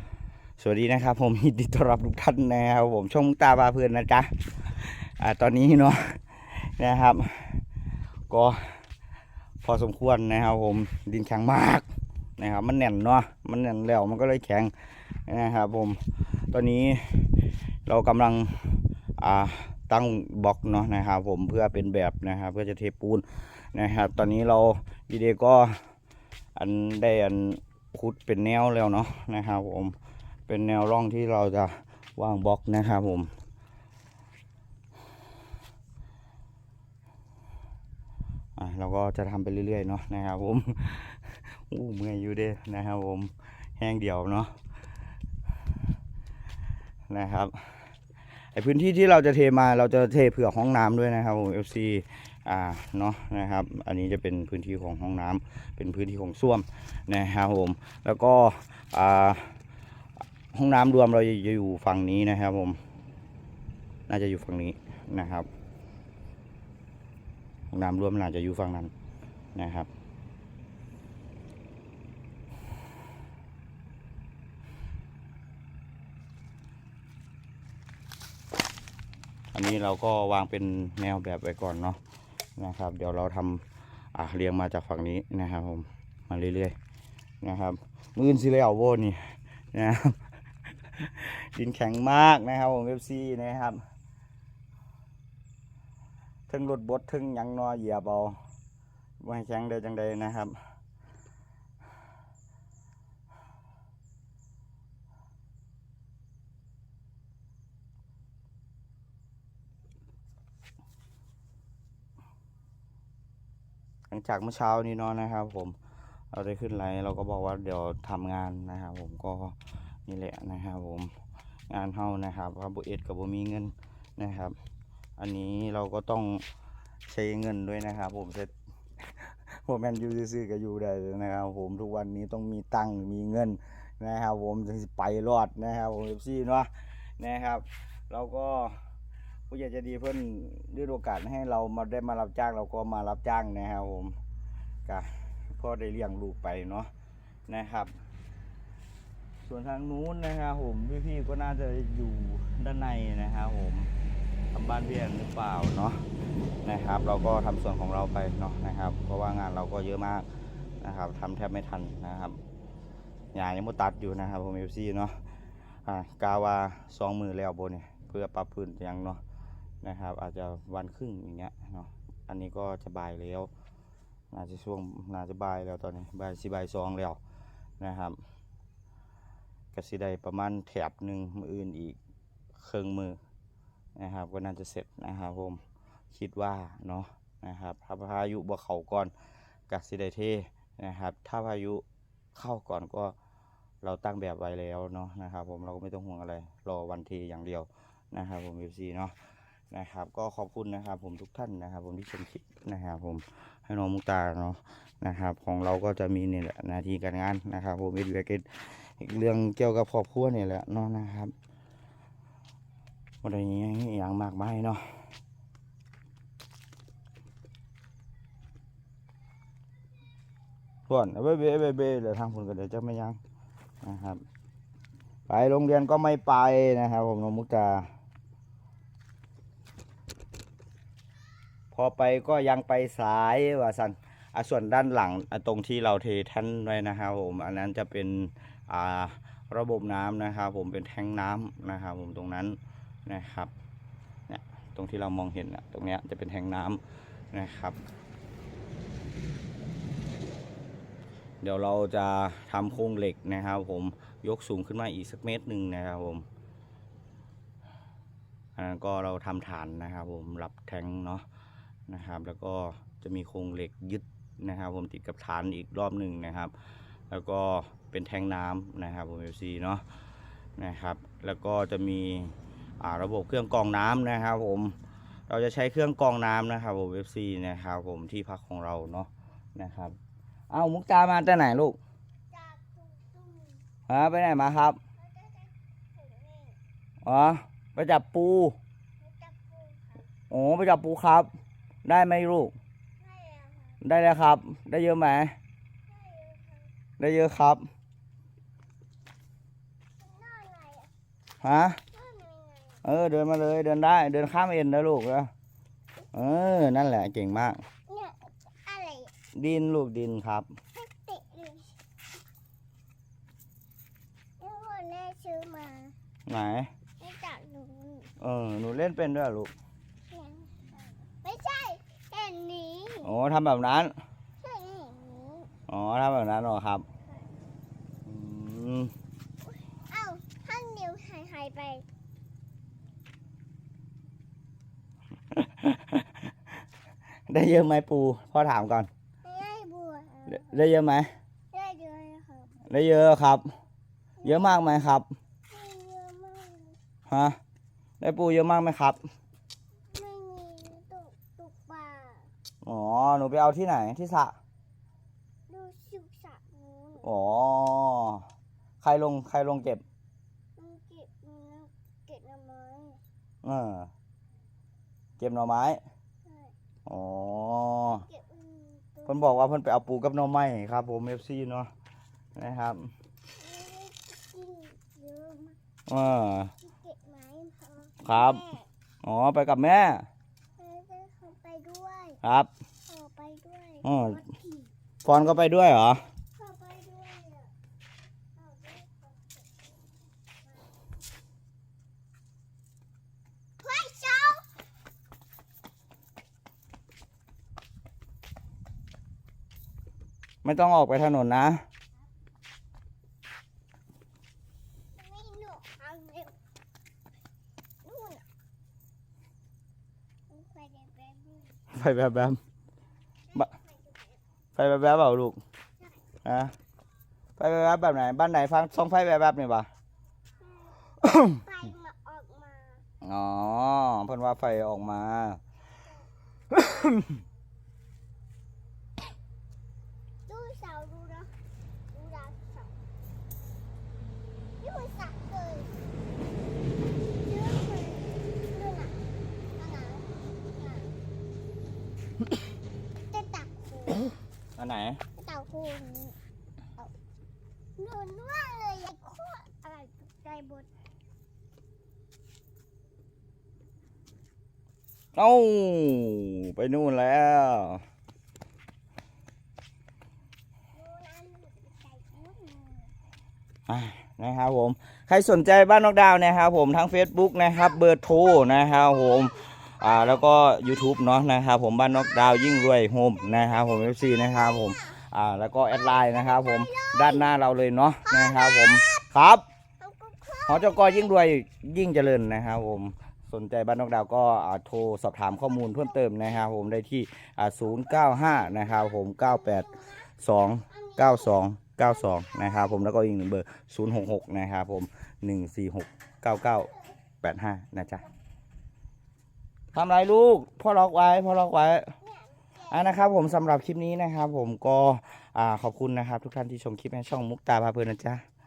สวัสดีนะครับ ผมยินดีต้อนรับทุกท่านนะครับผมช่องตาบาเพื่อนนะจ๊ะอ่าตอนนี้เนาะนะครับ ก็พอสมควรนะครับ ผมดินแข็งมากนะครับ มันแน่นเนาะมันแน่นแล้วมันก็เลยแข็งนะครับ ผมตอนนี้เรากำลังอ่าตั้งบล็อกเนาะนะครับ ผมเพื่อเป็นแบบนะครับเพื่อจะเทปูนนะครับ ตอนนี้เราดีเดก็อันได้อัน ขุดเป็นแนวแล้วเนาะนะครับผมเป็นแนวร่องที่เราจะวางบล็อกนะครับผมเราก็จะทำไปเรื่อยๆเนาะนะครับผมอู้เมื่อยอยู่เด้นะครับผมแห้งเดียวเนาะนะครับไอพื้นที่ที่เราจะเทมาเราจะเทเผื่อห้องน้ำด้วยนะครับผม FC อ่าเนาะนะครับ อันนี้จะเป็นพื้นที่ของห้องน้ำเป็นพื้นที่ของส้วมนะครับผมแล้วก็อ่าห้องน้ำรวมเราจะอยู่ฝั่งนี้นะครับผมน่าจะอยู่ฝั่งนี้นะครับห้องน้ำรวมน่าจะอยู่ฝั่งนั้นนะครับอันนี้เราก็วางเป็นแนวแบบไว้ก่อนเนาะ นะครับ เดี๋ยวเราทำอ่าเรียงมาจากฝั่งนี้นะครับผมมาเรื่อยๆนะครับมือนสิแล้วโวนี่นะครับดินแข็งมากนะครับผมเอฟซีนะครับทึงรถบดทึงยังนอเหยียบเอาว่าให้แข็งได้จังใดนะครับ หลังจากเมื่อเช้านี้เนาะนะครับ ผมเราได้ขึ้นไลน์เราก็บอกว่าเดี๋ยวทำงานนะครับ ผมก็นี่แหละนะครับ ผมงานเฮานะครับครับบุเอ็ดกับบุมีเงินนะครับ อันนี้เราก็ต้องใช้เงินด้วยนะครับ ผมเสร็จผมแมนยูซื้อกับยูได้นะครับ ผมทุกวันนี้ต้องมีตังค์มีเงินนะครับ ผมถึงไปรอดนะครับผมเอฟซีเนาะนะครับ เราก็ ผู้ใหญ่ใจะดีเพื่อนด้วยโอกาสให้เรามาได้มารับจ้างเราก็มารับจ้างนะครับผมกะก็ได้เลี้ยงลูกไปเนาะนะครับ ส่วนทางนู้นนะครับผมพี่ๆก็น่าจะอยู่ด้านในนะครับผมทำบ้านเพี่อนหรือเปล่าเนาะนะครับ เราก็ทำส่วนของเราไปเนาะนะครับ เพราะว่างานเราก็เยอะมากนะครับทำแทบไม่ทันนะครับยายังไม่ตัดอยู่นะครับผมเอฟซีเนาะอ่ากาวาสองมือแล้วโบเนี่ยเพื่อปรับพื้นยังเนาะ นะครับ อาจจะวันครึ่งอย่างเงี้ยเนาะอันนี้ก็จะบ่ายแล้วน่าจะช่วงน่าจะบ่ายแล้วตอนนี้บ่ายสิบ่ายสองแล้วนะครับก็สิได้ประมาณแถบหนึ่งมืออื่นอีกเครื่องมือนะครับ ก็น่าจะเสร็จนะครับผมคิดว่าเนาะนะครับถ้าพายุบ่เขาก่อนก็สิได้เทนะครับ ถ้าพายุเข้าก่อนก็เราตั้งแบบไว้แล้วเนาะนะครับ ผมเราก็ไม่ต้องห่วงอะไรรอวันเทอย่างเดียวนะครับผมเอฟซีเนาะ นะครับ ก็ขอบคุณนะครับ ผมทุกท่านนะครับ ผมที่ชมคลิปนะครับ ผมให้น้องมุกตาเนาะนะครับ ของเราก็จะมีเนี่แหละหนาทีการงานนะครับ ผมอีกเรื่องอีกเรื่องเกี่ยวกับครอบครัวเนี่ยแหละเนาะนะครับอะไรอย่างเงี้อย่างมากมายเนาะส่วนเบเบเบเบเดี๋ยวทางคนก็เดี๋ยวจะไม่ยังนะครับ ไปโรงเรียนก็ไม่ไปนะครับ ผมน้องมุกตา อไปก็ยังไปสายว่าสันอะส่วนด้านหลังตรงที่เราเทแท่นไว้นะครับผมอันนั้นจะเป็นระบบน้ำนะครับผมเป็นแทงน้ำนะครับผมตรงนั้นนะครับเนี่ยตรงที่เรามองเห็นอะตรงนี้จะเป็นแทงน้ำนะครับ เดี๋ยวเราจะทำโครงเหล็กนะครับ ผมยกสูงขึ้นมาอีกสักเมตรหนึ่งนะครับผมอันนั้นก็เราทำฐานนะครับผมรับแทงเนาะ นะครับ แล้วก็จะมีโครงเหล็กยึดนะครับผมติดกับฐานอีกรอบหนึ่งนะครับ แล้วก็เป็นแทงน้ำนะครับผมเอฟซีเนาะนะครับ แล้วก็จะมีอ่าระบบเครื่องกรองน้ำนะครับผมเราจะใช้เครื่องกรองน้ำนะครับผมเอฟซีนะครับผมที่พักของเราเนาะนะครับเอามุกตามาแต่ไหนลูกจากตุ้มตุ้มฮะไปไหนมาครับแล้วก็จะถึงนี่อ๋อไปจับปูแล้วจับปูครับโอ้ไปจับปูครับ ได้ไหมลูก ได้แล้วครับ ได้เยอะไหม ได้เยอะครับ ฮะ เออ เดินมาเลย เดินได้ เดินข้ามเอ็นได้ลูกนะเออ นั่นแหละ เก่งมาก ดินลูกดินครับแม่ซื้อไหน ไม่จากหนู เออ หนูเล่นเป็นด้วยลูก นี้โอ้ทำแบบนั้น ใช่นี่นี้อ๋อทำแบบนั้นเหรอครับอืมเอ้าท่านนิ้วหายหายไปได้เยอะไหมปูพ่อถามก่อนไม่ได้บัวได้ได้เยอะไหมได้เยอะครับได้เยอะครับ เยอะมากไหมครับไม่เยอะมาก ฮะ ได้ปูเยอะมากไหมครับ ไม่มีตุกตุกปลา อ๋อ หนูไปเอาที่ไหนที่สระดูสุกสระนู้นอ๋อ ใครลงใครลงเก็บ มันเก็บมันเก็บหน่อไม้เออ เก็บหน่อไม้ ใช่อ๋อ เก็บอืมตัวเพิ่นบอกว่าเพิ่นไปเอาปูกับหน่อไม้ครับ ผมเอฟซีเนาะ นะครับ ไม่ได้กินเยอะมากเออเก็บไม้พอครับ แม่อ๋อ ไปกับแม่เออจะเขาไปด้วย ครับขอ ไปด้วยอืมรถขี่ฟอนก็ไปด้วยเหรอขอไปด้วยอะเอาด้วยเฮ้ยเจ้าไม่ต้องออกไปถนนนะไม่หนูเอาเร็วนู่นอะไปเดี๋ยวไปดูไฟแบบแบบบะไฟแบบแบบเปล่าลูกฮะไฟแบบแบบแบบไหน บ้านไหนฟังส่องไฟแบบแบบนี่ปะไฟมาออกมา อ๋อเพิ่นว่าไฟออกมา ดูเสาดูนะดูดาวเสานี่มันสักเลยเยอะเลยเรื่องอะอันไหนอะจะตักคู อันไหนจะตักคูนี้เอาหนุนว่าเลยไอ้โคตรอะไรใจบดเอ้าไปนู่นแล้วดูนั้นใจบดอะนะครับผม ใครสนใจบ้านนอกดาวน์นะครับผมทั้ง Facebook นะครับ เบอร์โทรนะครับผม อ่าแล้วก็ YouTube เนาะนะครับผมบ้านนอกดาวยิ่งรวยโฮมนะครับผม FC นะครับผมอ่าแล้วก็แอดไลน์นะครับผมด้านหน้าเราเลยเนาะนะครับผมครับเอาก็คหอจกยิ่งรวยยิ่งเจริญนะครับผมสนใจบ้านนอกดาวก็โทรสอบถามข้อมูลเพิ่มเติมนะครับผมได้ที่อ่า095 นะครับผม 982 92 92 นะครับผมแล้วก็อีกหนึ่งเบอร์ 066 นะครับผม 146 9985 นะจ๊ะ ทำไรลูก พ่อล็อกไว้พ่อล็อกไว้อ่านะครับ ผมสำหรับคลิปนี้นะครับ ผมก็อ่าขอบคุณนะครับ ทุกท่านที่ชมคลิปในช่องมุกตาพาเพลินนะจ๊ะ